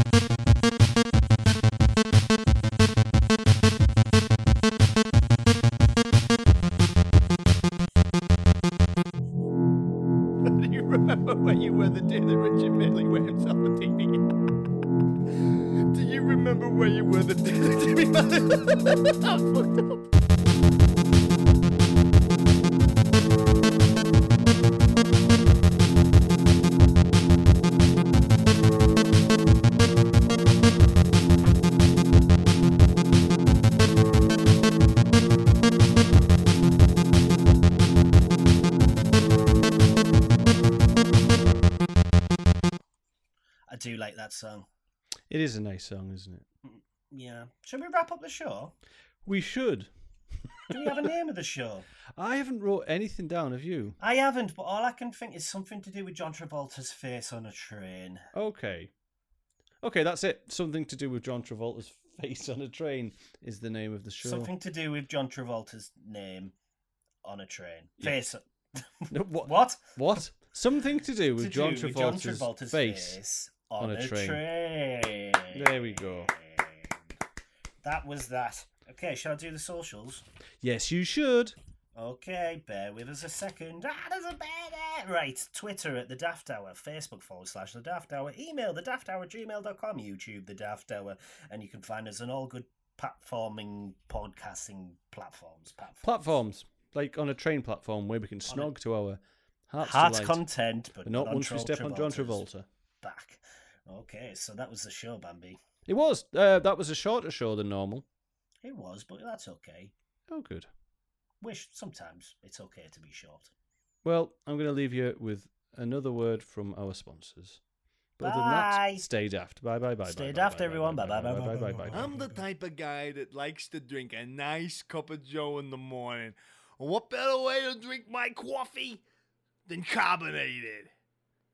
That's fucked up. I do like that song. It is a nice song, isn't it? Yeah. Should we wrap up the show? We should. Do we have a name of the show? I haven't wrote anything down, have you? I haven't, but all I can think is something to do with John Travolta's face on a train. Okay. Okay, that's it. Something to do with John Travolta's face on a train is the name of the show. Something to do with John Travolta's name on a train. Yeah. Face. No, what? What? What? Something to do with, To John, do Travolta's with John Travolta's face. on, a, train. There we go. That was that. Okay, shall I do the socials? Yes, you should. Okay, bear with us a second. Ah, there's a bear there. Right, Twitter at the Daft Hour, Facebook forward slash the Daft Hour, email the Daft Hour, gmail.com, YouTube the Daft Hour, and you can find us on all good platforming, podcasting platforms. platforms. Platforms. Like on a train platform where we can snog to our heart's Heart delight. content, but but not on once we Tra- step on John Travolta's Travolta. Back. Okay, so that was the show, Bambi. It was. Uh, that was a shorter show than normal. It was, but that's okay. Oh, good. Wish sometimes it's okay to be short. Well, I'm going to leave you with another word from our sponsors. But other than Bye. that, stay daft. Bye bye bye. Stay bye, daft, bye, bye, everyone. Bye Bye, bye bye, bye bye, bye bye, bye. bye. I'm the type of guy that likes to drink a nice cup of Joe in the morning. And what better way to drink my coffee than carbonated?